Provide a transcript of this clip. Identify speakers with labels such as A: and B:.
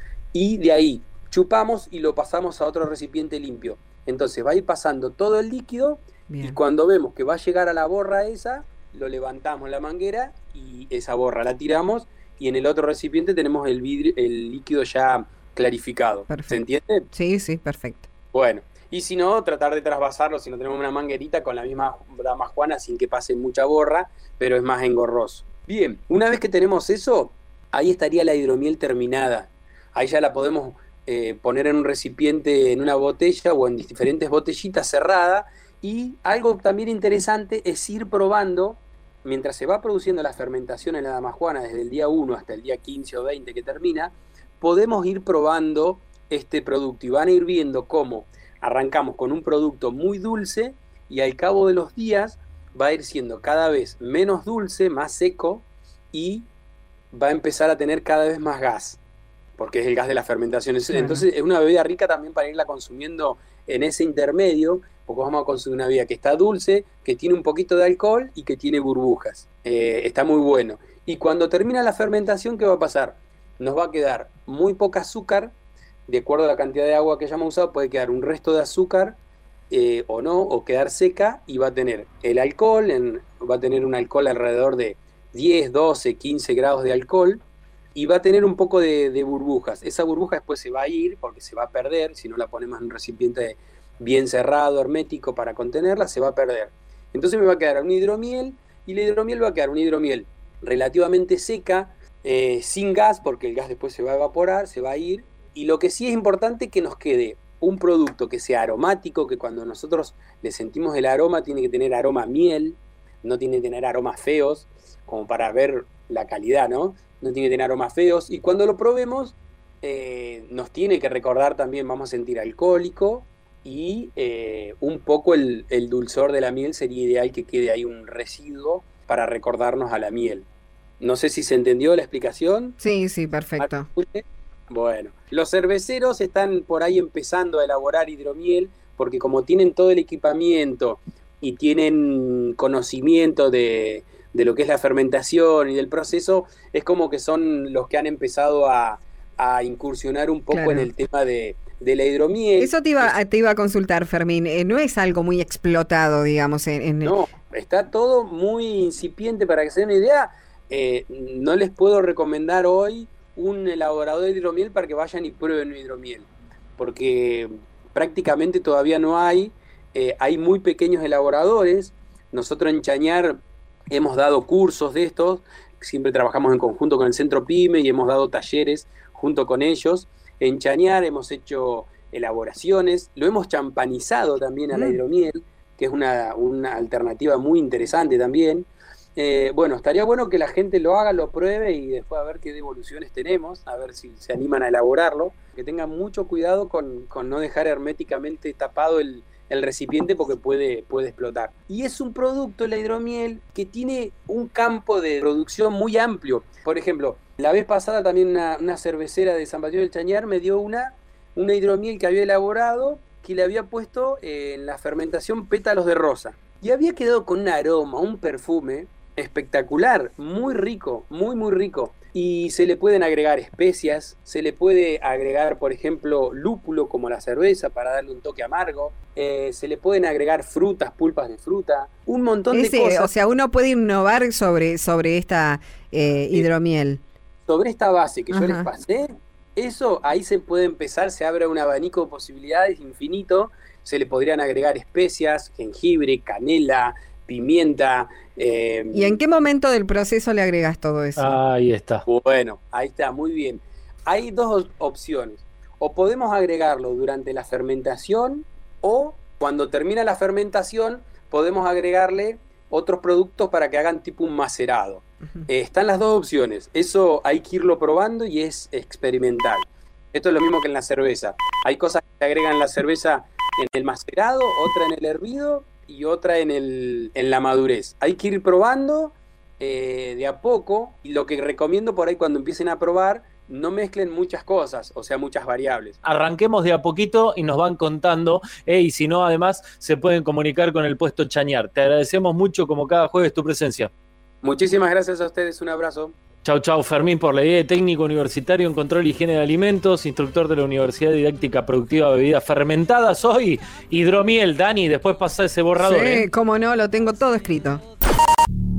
A: y de ahí chupamos y lo pasamos a otro recipiente limpio. Entonces va a ir pasando todo el líquido y cuando vemos que va a llegar a la borra esa, lo levantamos la manguera y esa borra la tiramos y en el otro recipiente tenemos el vidrio, el líquido ya clarificado. ¿Se entiende?
B: Sí, sí, perfecto.
A: Bueno, y si no, tratar de trasvasarlo si no tenemos una manguerita con la misma dama juana sin que pase mucha borra, pero es más engorroso. Bien, una vez que tenemos eso, ahí estaría la hidromiel terminada. Ahí ya la podemos eh, poner en un recipiente, en una botella o en diferentes botellitas cerradas. Y algo también interesante es ir probando, mientras se va produciendo la fermentación en la damajuana desde el día 1 hasta el día 15 o 20 que termina, podemos ir probando este producto y van a ir viendo cómo arrancamos con un producto muy dulce y al cabo de los días va a ir siendo cada vez menos dulce, más seco y va a empezar a tener cada vez más gas, porque es el gas de la fermentación. Entonces es una bebida rica también para irla consumiendo en ese intermedio, porque vamos a consumir una bebida que está dulce, que tiene un poquito de alcohol y que tiene burbujas. Eh, está muy bueno. Y cuando termina la fermentación, ¿qué va a pasar? Nos va a quedar muy poca azúcar, de acuerdo a la cantidad de agua que hayamos usado, puede quedar un resto de azúcar eh, o no, o quedar seca y va a tener el alcohol, en, va a tener un alcohol alrededor de 10, 12, 15 grados de alcohol y va a tener un poco de, burbujas. Esa burbuja después se va a ir porque se va a perder, si no la ponemos en un recipiente bien cerrado, hermético para contenerla, se va a perder. Entonces me va a quedar un hidromiel y la hidromiel va a quedar un hidromiel relativamente seca, eh, sin gas, porque el gas después se va a evaporar, se va a ir. Y lo que sí es importante que nos quede un producto que sea aromático, que cuando nosotros le sentimos el aroma tiene que tener aroma a miel, no tiene que tener aromas feos, como para ver la calidad, ¿no? No tiene que tener aromas feos. Y cuando lo probemos, eh, nos tiene que recordar también, vamos a sentir alcohólico y eh, un poco el, el dulzor de la miel sería ideal que quede ahí un residuo para recordarnos a la miel. No sé si se entendió la explicación.
B: Sí, sí, perfecto.
A: Bueno, los cerveceros están por ahí empezando a elaborar hidromiel porque como tienen todo el equipamiento y tienen conocimiento de, de lo que es la fermentación y del proceso, es como que son los que han empezado a, a incursionar un poco claro. en el tema de, de, la hidromiel.
B: Eso te iba, te iba a consultar, Fermín. Eh, no es algo muy explotado, digamos, en, en...
A: No, está todo muy incipiente para que se den una idea. Eh, no les puedo recomendar hoy un elaborador de hidromiel para que vayan y prueben hidromiel, porque prácticamente todavía no hay. Eh, hay muy pequeños elaboradores. Nosotros en Chañar hemos dado cursos de estos, siempre trabajamos en conjunto con el Centro PYME y hemos dado talleres junto con ellos. En Chañar hemos hecho elaboraciones, lo hemos champanizado también a la hidromiel, que es una, una alternativa muy interesante también. Eh, bueno, estaría bueno que la gente lo haga, lo pruebe y después a ver qué devoluciones tenemos, a ver si se animan a elaborarlo. Que tengan mucho cuidado con, con no dejar herméticamente tapado el, el, recipiente porque puede, puede explotar. Y es un producto, la hidromiel, que tiene un campo de producción muy amplio. Por ejemplo, la vez pasada también una, una cervecera de San Basilio del Chañar me dio una, una hidromiel que había elaborado que le había puesto en la fermentación pétalos de rosa. Y había quedado con un aroma, un perfume espectacular, muy rico, muy muy rico. Y se le pueden agregar especias, se le puede agregar, por ejemplo, lúpulo como la cerveza para darle un toque amargo, eh, se le pueden agregar frutas, pulpas de fruta, un montón
B: Ese,
A: de cosas.
B: O sea, uno puede innovar sobre, sobre esta eh, hidromiel.
A: Sobre esta base que Ajá. yo les pasé, eso ahí se puede empezar, se abre un abanico de posibilidades infinito, se le podrían agregar especias, jengibre, canela, pimienta. Eh,
B: ¿Y en qué momento del proceso le agregas todo eso?
C: Ahí está.
A: Bueno, ahí está, muy bien. Hay dos opciones. O podemos agregarlo durante la fermentación o cuando termina la fermentación podemos agregarle otros productos para que hagan tipo un macerado. Uh -huh. eh, están las dos opciones. Eso hay que irlo probando y es experimental. Esto es lo mismo que en la cerveza. Hay cosas que se agregan en la cerveza en el macerado, otra en el hervido y otra en, el, en la madurez. Hay que ir probando eh, de a poco y lo que recomiendo por ahí cuando empiecen a probar, no mezclen muchas cosas, o sea, muchas variables.
C: Arranquemos de a poquito y nos van contando, eh, y si no, además, se pueden comunicar con el puesto Chañar. Te agradecemos mucho, como cada jueves, tu presencia.
A: Muchísimas gracias a ustedes, un abrazo.
C: Chau, chau, Fermín, por la idea de técnico universitario en control y higiene de alimentos, instructor de la Universidad Didáctica Productiva de Bebidas Fermentadas. Hoy, hidromiel, Dani, después pasa ese borrador.
B: Sí,
C: ¿eh?
B: cómo no, lo tengo todo escrito.